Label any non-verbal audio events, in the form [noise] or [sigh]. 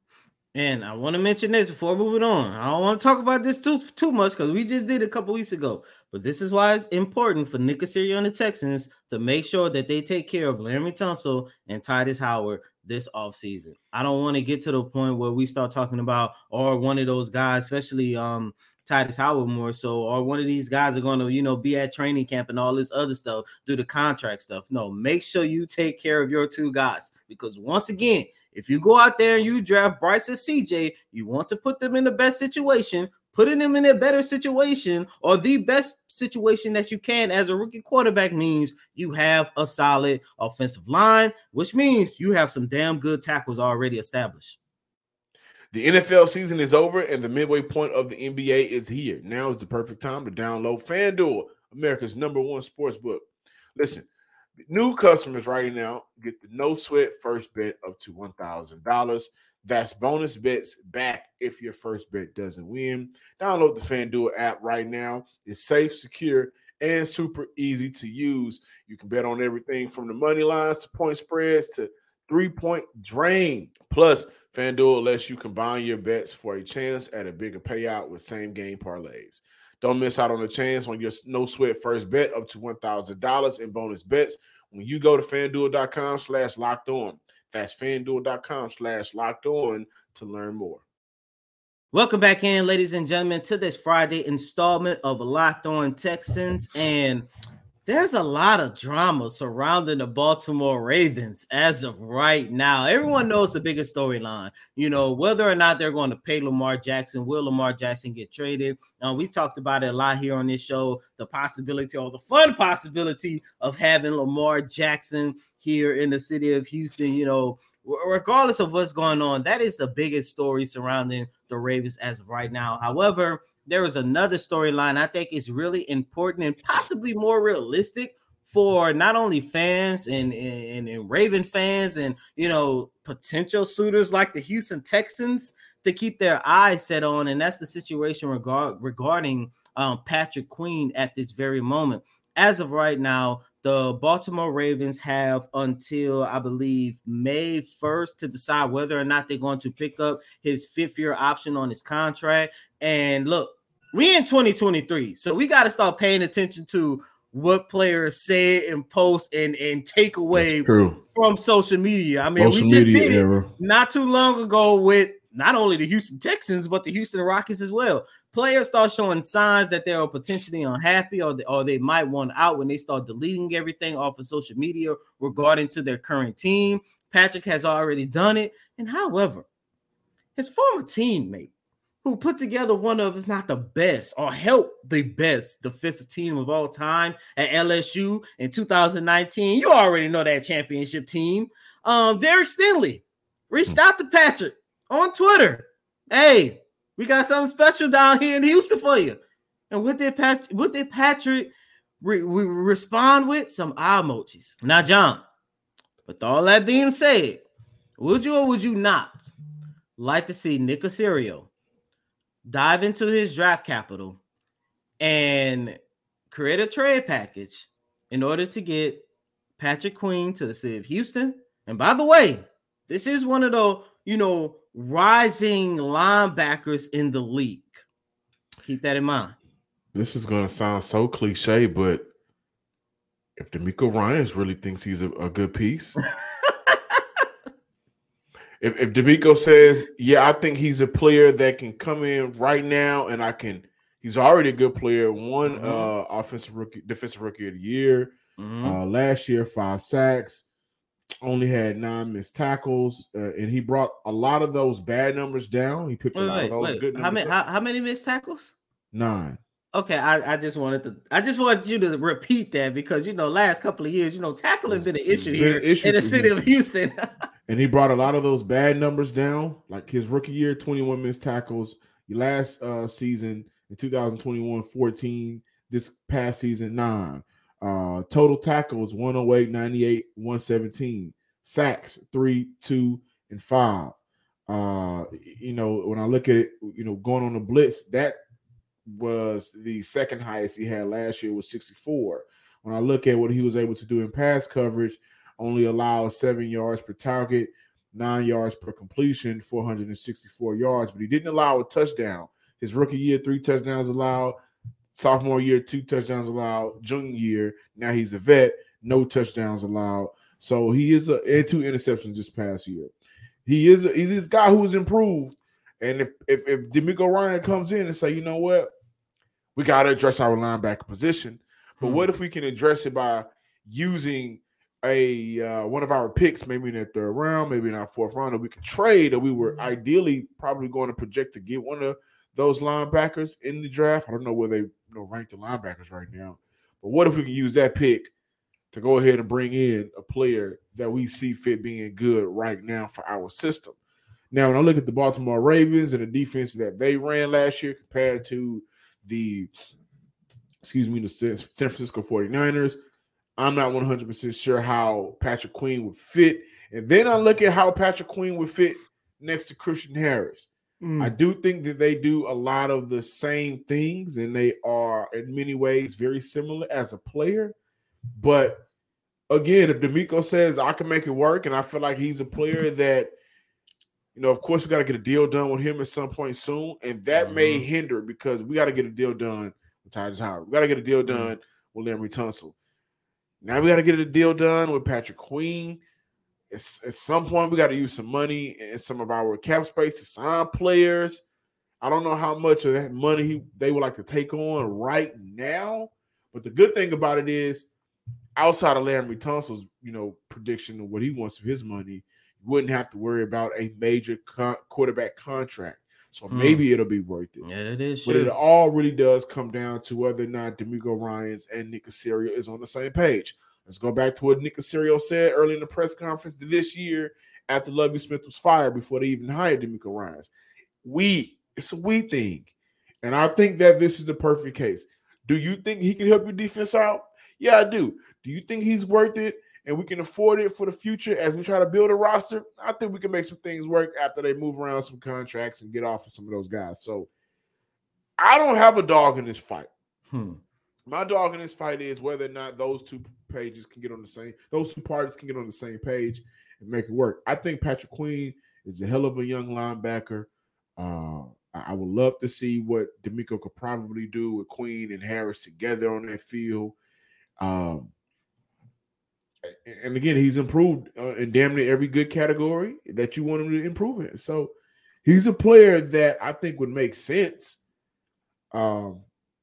And I want to mention this before moving on. I don't want to talk about this too too much because we just did a couple weeks ago. But this is why it's important for Nick Caserio and the Texans to make sure that they take care of Laremy Tunsil and Tytus Howard this offseason. I don't want to get to the point where we start talking about or one of those guys, especially um Tytus Howard more so, or one of these guys are going to, you know, be at training camp and all this other stuff, do the contract stuff. No, make sure you take care of your two guys because once again, if you go out there and you draft Bryce or CJ, you want to put them in the best situation, putting them in a better situation or the best situation that you can as a rookie quarterback means you have a solid offensive line, which means you have some damn good tackles already established. The NFL season is over and the midway point of the NBA is here. Now is the perfect time to download FanDuel, America's number one sports book. Listen, new customers right now get the no sweat first bet up to $1,000. That's bonus bets back if your first bet doesn't win. Download the FanDuel app right now. It's safe, secure, and super easy to use. You can bet on everything from the money lines to point spreads to three point drain. Plus, FanDuel lets you combine your bets for a chance at a bigger payout with same game parlays. Don't miss out on the chance on your no sweat first bet up to $1,000 in bonus bets when you go to fanduel.com slash locked on. That's fanduel.com slash locked on to learn more. Welcome back in, ladies and gentlemen, to this Friday installment of Locked On Texans. And there's a lot of drama surrounding the Baltimore Ravens as of right now. Everyone knows the biggest storyline, you know, whether or not they're going to pay Lamar Jackson. Will Lamar Jackson get traded? Uh, we talked about it a lot here on this show the possibility or the fun possibility of having Lamar Jackson here in the city of Houston, you know, regardless of what's going on, that is the biggest story surrounding the Ravens as of right now. However, there is another storyline I think is really important and possibly more realistic for not only fans and, and, and Raven fans and you know potential suitors like the Houston Texans to keep their eyes set on, and that's the situation regard, regarding um, Patrick Queen at this very moment. As of right now, the Baltimore Ravens have until I believe May 1st to decide whether or not they're going to pick up his fifth year option on his contract. And look, we in 2023, so we got to start paying attention to what players say and post and and take away from social media. I mean, social we just did era. not too long ago with not only the Houston Texans but the Houston Rockets as well players start showing signs that they are potentially unhappy or they, or they might want out when they start deleting everything off of social media regarding to their current team. Patrick has already done it. And however, his former teammate who put together one of, if not the best, or helped the best defensive team of all time at LSU in 2019. You already know that championship team. Um, Derek Stingley reached out to Patrick on Twitter. Hey, we got something special down here in Houston for you. And what did Patrick, what did Patrick re- re- respond with? Some eye emojis. Now, John, with all that being said, would you or would you not like to see Nick Caserio dive into his draft capital and create a trade package in order to get Patrick Queen to the city of Houston? And by the way, this is one of the, you know, rising linebackers in the league. Keep that in mind. This is going to sound so cliche, but if DeMeco Ryans really thinks he's a, a good piece, [laughs] if, if DeMeco says, "Yeah, I think he's a player that can come in right now, and I can," he's already a good player. One mm-hmm. uh, offensive rookie, defensive rookie of the year mm-hmm. uh, last year, five sacks only had nine missed tackles, uh, and he brought a lot of those bad numbers down. He picked wait, a lot wait, of those wait. good numbers. How many? How, how, many missed tackles? Nine. Okay, I, I just wanted to I just wanted you to repeat that because you know last couple of years you know tackling been an issue been here an issue in the city of Houston. [laughs] and he brought a lot of those bad numbers down, like his rookie year, 21 missed tackles. Last uh, season in 2021, 14. This past season, nine. Uh, total tackles 108, 98, 117. Sacks three, two, and five. Uh, you know, when I look at it, you know, going on the blitz, that was the second highest he had last year was 64. When I look at what he was able to do in pass coverage, only allow seven yards per target. nine yards per completion, 464 yards, but he didn't allow a touchdown. His rookie year, three touchdowns allowed. Sophomore year, two touchdowns allowed. Junior year, now he's a vet, no touchdowns allowed. So he is a and two interceptions this past year. He is a, he's this guy who has improved. And if if if DeMeco Ryan comes in and say, you know what, we got to address our linebacker position, but Hmm. what if we can address it by using a uh, one of our picks, maybe in the third round, maybe in our fourth round, that we could trade, or we were ideally probably going to project to get one of those linebackers in the draft. I don't know where they you know, rank the linebackers right now, but what if we can use that pick to go ahead and bring in a player that we see fit being good right now for our system? Now, when I look at the Baltimore Ravens and the defense that they ran last year compared to the, excuse me, the San Francisco 49ers, I'm not 100% sure how Patrick Queen would fit. And then I look at how Patrick Queen would fit next to Christian Harris. I do think that they do a lot of the same things and they are in many ways very similar as a player. But again, if DeMeco says I can make it work, and I feel like he's a player that, you know, of course we got to get a deal done with him at some point soon, and that may Mhm. hinder because we got to get a deal done with Tytus Howard. We got to get a deal done with Larry Tunsil. Now we got to get a deal done with Patrick Queen. It's, at some point, we got to use some money and some of our cap space to sign players. I don't know how much of that money he, they would like to take on right now, but the good thing about it is, outside of Larry Tunsil's, you know, prediction of what he wants of his money, you wouldn't have to worry about a major con- quarterback contract. So Hmm. maybe it'll be worth it. Yeah, it is But it all really does come down to whether or not DeMeco Ryans and Nick Caserio is on the same page. Let's go back to what Nick Caserio said early in the press conference this year after Lovie Smith was fired before they even hired DeMeco Ryans. We, it's a we thing. And I think that this is the perfect case. Do you think he can help your defense out? Yeah, I do. Do you think he's worth it and we can afford it for the future as we try to build a roster? I think we can make some things work after they move around some contracts and get off of some of those guys. So I don't have a dog in this fight. Hmm. My dog in this fight is whether or not those two pages can get on the same, those two parties can get on the same page and make it work. I think Patrick Queen is a hell of a young linebacker. Uh, I I would love to see what DeMeco could probably do with Queen and Harris together on that field. Um, and again, he's improved uh, in damn near every good category that you want him to improve in. So he's a player that I think would make sense. Um,